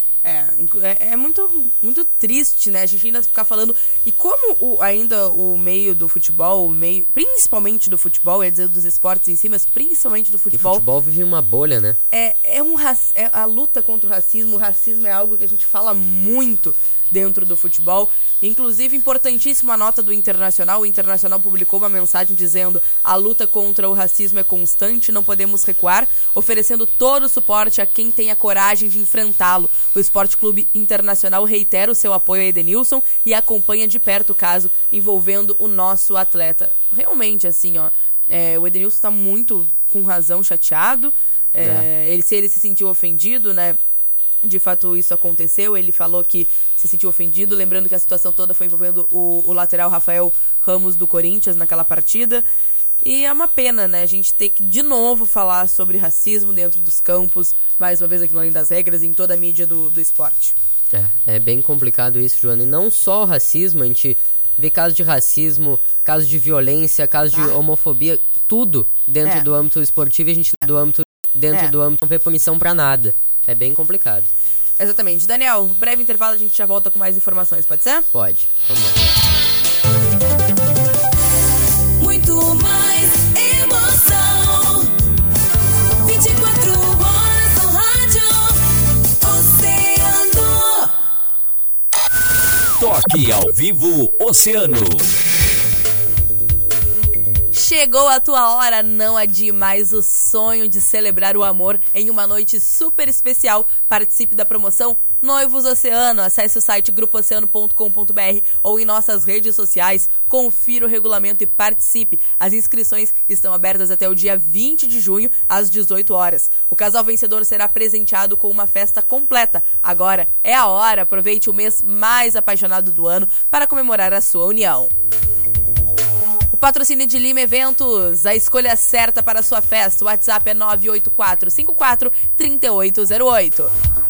É, é, é, muito, muito triste, né? A gente ainda ficar falando. E como o, ainda o meio do futebol, o meio, principalmente do futebol, ia dizer dos esportes em si, mas principalmente do futebol. o futebol vive uma bolha, né? É, é, um, é a luta contra o racismo. O racismo é algo que a gente fala muito dentro do futebol. Inclusive, importantíssima a nota do Internacional. O Internacional publicou uma mensagem dizendo: a luta contra o racismo é constante, não podemos recuar, oferecendo todo o suporte a quem tem a coragem de enfrentá-lo. O Esporte Clube Internacional reitera o seu apoio a Edenilson e acompanha de perto o caso envolvendo o nosso atleta. Realmente, assim, ó, é, o Edenilson está muito, com razão, chateado. É, é. Ele, se ele se sentiu ofendido, né? De fato isso aconteceu. Ele falou que se sentiu ofendido, lembrando que a situação toda foi envolvendo o, o, lateral Rafael Ramos do Corinthians naquela partida. E é uma pena, né? A gente ter que de novo falar sobre racismo dentro dos campos, mais uma vez aqui no Além das Regras, em toda a mídia do, do esporte. É, é bem complicado isso, Joana. E não só o racismo, a gente vê casos de racismo, casos de violência, casos de ah. homofobia, tudo dentro é. do âmbito esportivo e a gente do âmbito, dentro é. do âmbito não vê punição para nada. É bem complicado. Exatamente. Daniel, breve intervalo, a gente já volta com mais informações, pode ser? Pode. Vamos lá. Muito mais emoção. 24 horas no rádio. Oceano. Toque ao vivo Oceano. Chegou a tua hora, não adie mais o sonho de celebrar o amor em uma noite super especial. Participe da promoção Noivos Oceano. Acesse o site grupooceano.com.br ou em nossas redes sociais. Confira o regulamento e participe. As inscrições estão abertas até o dia 20 de junho, às 18 horas. O casal vencedor será presenteado com uma festa completa. Agora é a hora. Aproveite o mês mais apaixonado do ano para comemorar a sua união. O patrocínio de Lima Eventos, a escolha certa para a sua festa. O WhatsApp é 984543808.